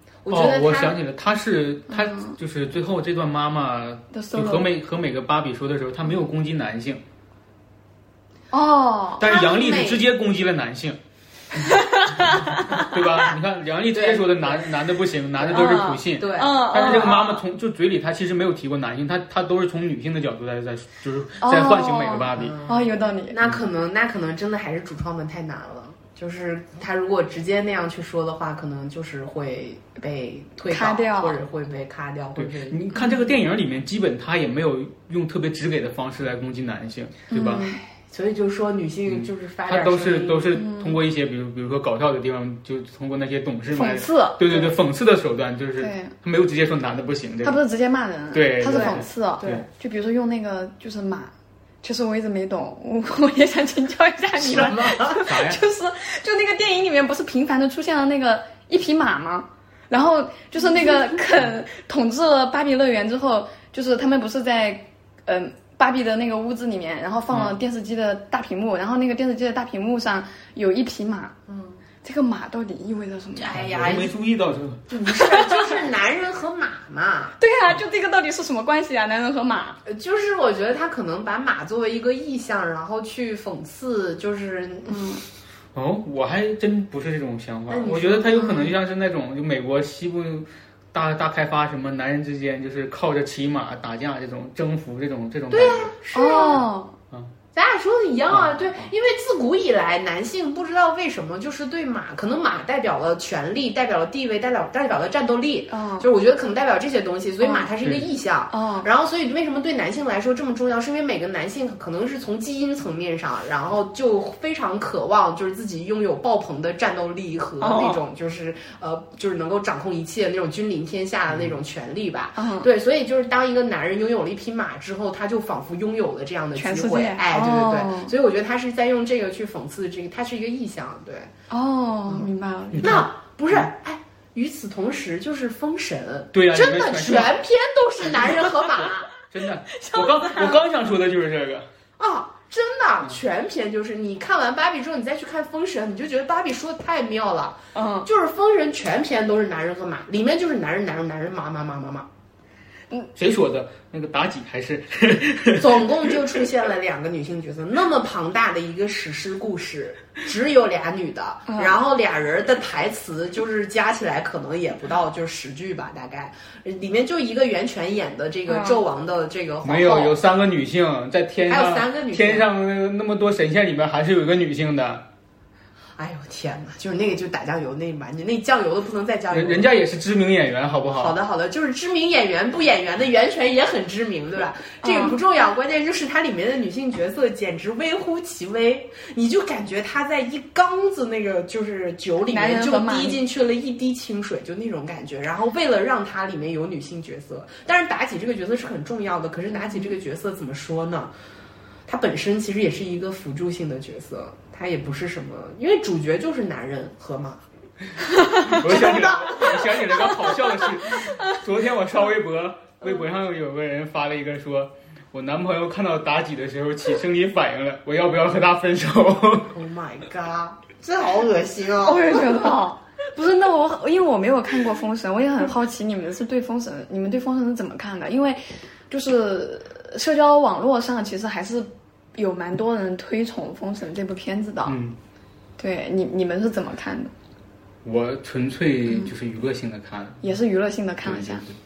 我觉得哦，我他嗯想起来，他是他就是最后这段妈妈的就和 solo 每和每个芭比说的时候，他没有攻击男性，哦，但是杨笠她是每直接攻击了 男性，对吧？你看杨笠直接说的男男的不行，男的都是普信。对，嗯，但是哦这个妈嗯妈从就嘴里她其实没有提过男性，她她都是从女性的角度在在就是哦在唤醒每个芭比。嗯哦，有道理，那可能那可能真的还是主创们太难了。就是他如果直接那样去说的话，可能就是会被退咔稿掉或者会被咔掉，或对者是，你看这个电影里面，基本她也没有用特别直给的方式来攻击男性，对吧？嗯所以就说女性就是发她展嗯都是都是是通过一些，比如比如说搞笑的地方，就通过那些懂事们讽来，刺，对对对，讽刺的手段，就是对她没有直接说男的不行这他个。不是直接骂人，啊对他是对讽刺，哦对就比如说用那个就是马，其实我一直没懂，我 我也想请教一下你们， 啥 呀？就是就那个电影里面不是频繁的出现了那个一匹马吗？然后就是那个肯统治了芭比乐园之后，就是他们不是在嗯、芭比的那个屋子里面，然后放了电视机的大屏幕，然后那个电视机的大屏幕上有一匹马，嗯，这个马到底意味着什么？ 哎我呀都，没注意到这个。不是就是男人和马嘛，对啊，就这个到底是什么关系啊？男人和马？呃就是我觉得他可能把马作为一个意象，然后去讽刺，就是嗯，哦，我还真不是这种想法那你，说我觉得他有可能就像是那种就美国西部大大开发，什么男人之间就是靠着骑马打架这种征服这种这种感觉。是啊，哦，咱俩说的一样啊，嗯对，因为自古以来，男性不知道为什么就是对马，可能马代表了权力，代表了地位，代表代表了战斗力，哦就是我觉得可能代表这些东西，所以马嗯它是一个对意象。哦，然后，所以为什么对男性来说这么重要？是因为每个男性可能是从基因层面上，然后就非常渴望，就是自己拥有爆棚的战斗力和哦那种就是、呃，就是能够掌控一切那种君临天下的那种权利吧。嗯对，所以就是当一个男人拥有了一匹马之后，他就仿佛拥有了这样的全机世会。界哎，对对对，哦所以我觉得他是在用这个去讽刺这个，他是一个意象。对，哦，明白嗯了。那不是哎。与此同时，就是《封神》对呀啊真你的们全是全篇都是男人和马。 真 的，我刚我刚想说的就是这个。啊，真嗯的，全篇就是你看完芭比之后，你再去看《封神》，你就觉得芭比说的太妙了。嗯就是《封神》全篇都是男人和马，里面就是男人、男人、男人、马、马、马、马、马，谁说的？那个妲己还是 总共就出现了两个女性角色。那么庞大的一个史诗故事，只有俩女的，嗯然后俩人的台词就是加起来可能也不到就是十句吧，大概。里面就一个袁泉演的这个嗯纣王的这个皇后，没有有三个女性在天上，还有三个女性天上那个那么多神仙里面还是有一个女性的，哎呦天哪，就是那个就打酱油那玩意，那酱油的不能再酱油人了。人家也是知名演员，好不好好？的，好的，就是知名演员不演员的袁泉也很知名，对吧？这个嗯不重要，关键就是它里面的女性角色简直微乎其微，你就感觉她在一缸子那个就是酒里男面人就和马滴进去了一滴清水，就那种感觉。然后为了让它里面有女性角色，但是妲己这个角色是很重要的，可是妲己这个角色怎么说呢？她本身其实也是一个辅助性的角色，她也不是什么，因为主角就是男人和马。我 想起来，我想起来一个好笑的事，昨天我刷微博，微博上有个人发了一个说。我男朋友看到妲己的时候起生理反应了，我要不要和他分手？ Oh my god，这好恶心 哦！ 我也觉得，不是那我，因为我没有看过《封神》，我也很好奇你们是对《封神》，你们对《封神》是怎么看的？因为就是社交网络上其实还是有蛮多人推崇《封神》这部片子的。嗯，对你你们是怎么看的？我纯粹就是娱乐性的看，也是娱乐性的嗯看了对一下对。对